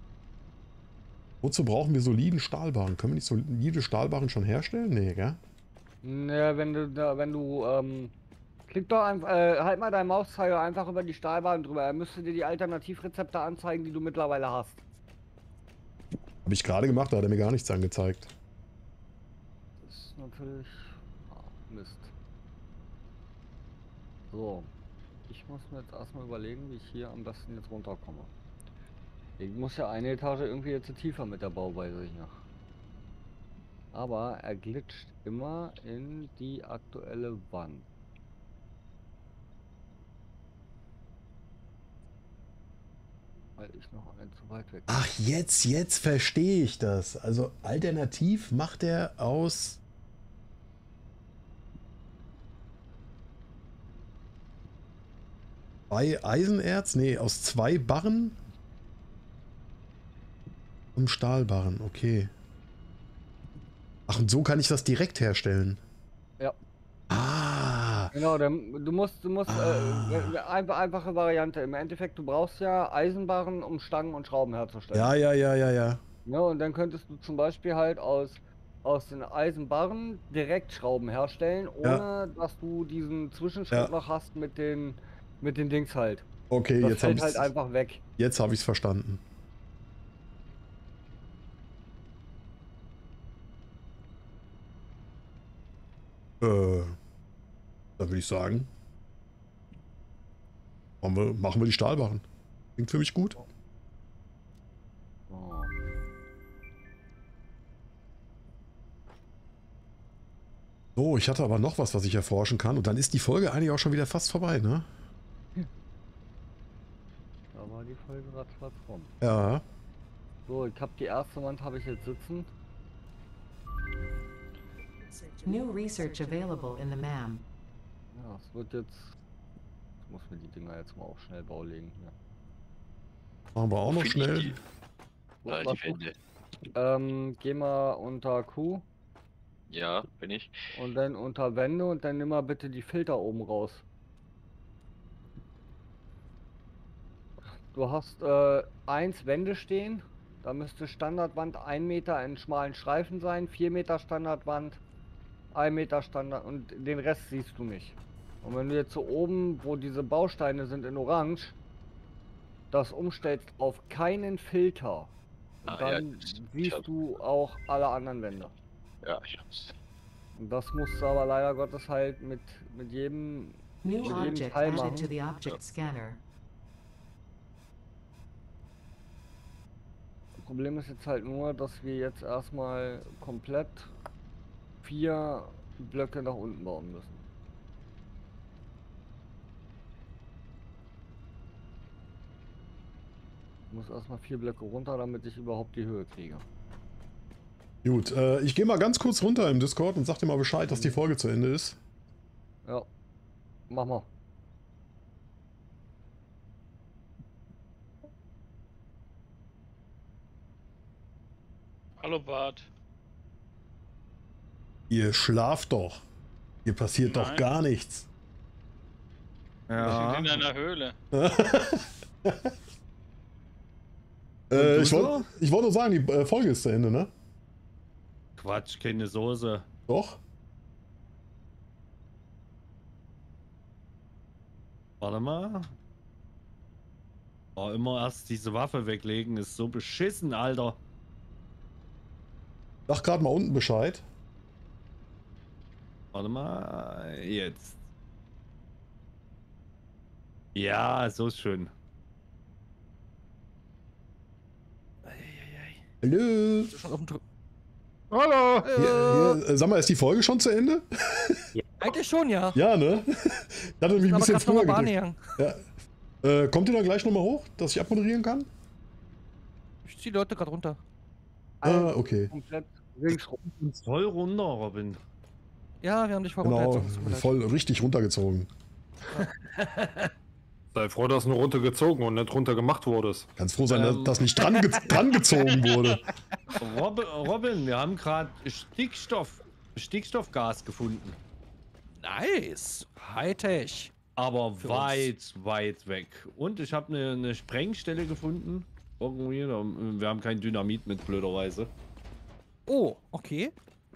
Wozu brauchen wir soliden Stahlbarren? Können wir nicht solide Stahlbarren schon herstellen? Nee, gell? Naja, wenn du da, wenn du, ähm, klick doch einfach, äh, halt mal deinen Mauszeiger einfach über die Stahlbahn drüber. Er müsste dir die Alternativrezepte anzeigen, die du mittlerweile hast. Habe ich gerade gemacht, da hat er mir gar nichts angezeigt. Das ist natürlich ah, Mist. So. Ich muss mir jetzt erstmal überlegen, wie ich hier am besten jetzt runterkomme. Ich muss ja eine Etage irgendwie jetzt tiefer mit der Bauweise hier. Aber er glitscht immer in die aktuelle Wand. Weil ich noch ein zu weit weg. Ach, jetzt, jetzt verstehe ich das. Also alternativ macht er aus. Zwei Eisenerz? Nee, aus zwei Barren? Und Stahlbarren, okay. Ach, und so kann ich das direkt herstellen. Ja. Ah. Genau, dann, du musst, du musst, Ah. äh, einfach, einfache Variante. Im Endeffekt, du brauchst ja Eisenbarren, um Stangen und Schrauben herzustellen. Ja, ja, ja, ja, ja. Ja, und dann könntest du zum Beispiel halt aus, aus den Eisenbarren direkt Schrauben herstellen, ohne Ja. dass du diesen Zwischenschritt Ja. noch hast mit den, mit den Dings halt. Okay, Das jetzt habe ich halt einfach weg. Jetzt habe ich es verstanden. Äh, dann würde ich sagen, machen wir, machen wir die Stahlwachen. Klingt für mich gut. So, ich hatte aber noch was, was ich erforschen kann. Und dann ist die Folge eigentlich auch schon wieder fast vorbei, ne? Da war die Folge gerade fast rum. Ja. So, ich habe die erste Wand habe ich jetzt sitzen. New research available in the MAM. Ja, es wird jetzt. Ich muss mir die Dinger jetzt mal auf Schnellbau legen hier. Machen wir auch noch schnell. die- Was- die Wände. Ähm, geh mal unter Q Ja, bin ich. und dann unter Wände und dann nimm mal bitte die Filter oben raus. Du hast äh, eins Wände stehen. Da müsste Standardwand 1 Meter in schmalen Streifen sein, 4 Meter Standardwand, 1 Meter Standard und den Rest siehst du nicht. Und wenn du jetzt so oben, wo diese Bausteine sind in Orange, das umstellst auf keinen Filter, Ah, ja, dann ich siehst hab- du auch alle anderen Wände. Ja, ich hab's. Und das musst du aber leider Gottes halt mit, mit jedem New Mit jedem object Teil added machen. to the object scanner. Problem ist jetzt halt nur, dass wir jetzt erstmal komplett vier Blöcke nach unten bauen müssen. Ich muss erstmal vier Blöcke runter, damit ich überhaupt die Höhe kriege. Gut, äh, ich gehe mal ganz kurz runter im Discord und sag dir mal Bescheid, dass die Folge zu Ende ist. Ja, mach mal. Hallo Bart. Ihr schlaft doch. Hier passiert doch Nein. gar nichts. Wir Ja. sind in einer Höhle. Äh, ich wollte wollt nur sagen, die äh, Folge ist zu Ende, ne? Quatsch, keine Soße. Doch? Warte mal. Oh, immer erst diese Waffe weglegen, ist so beschissen, Alter. Sag gerade mal unten Bescheid. Warte mal, jetzt. Ja, so ist schön. Hallo? Hallo! Hier, hier, äh, sag mal, ist die Folge schon zu Ende? Eigentlich schon, ja. Ja, ne? Ich hatte mich ein bisschen früher mal gedrückt. annähern. Äh, kommt ihr dann gleich nochmal hoch, dass ich abmoderieren kann? Ich zieh die Leute gerade runter. Ah, okay. Komplett ringsrum. Voll runter, Robin. Ja, wir haben dich voll Genau, voll richtig runtergezogen. Sei froh, dass nur runtergezogen und nicht runtergemacht wurdest. Ganz froh sein, Ähm. dass nicht dran, ge dran gezogen wurde. Rob Robin, wir haben gerade Stickstoff, Stickstoffgas gefunden. Nice. Hightech. Aber Für weit, weit weg. Und ich habe eine, eine Sprengstelle gefunden. Irgendwie. Wir haben kein Dynamit mit, blöderweise. Oh, okay.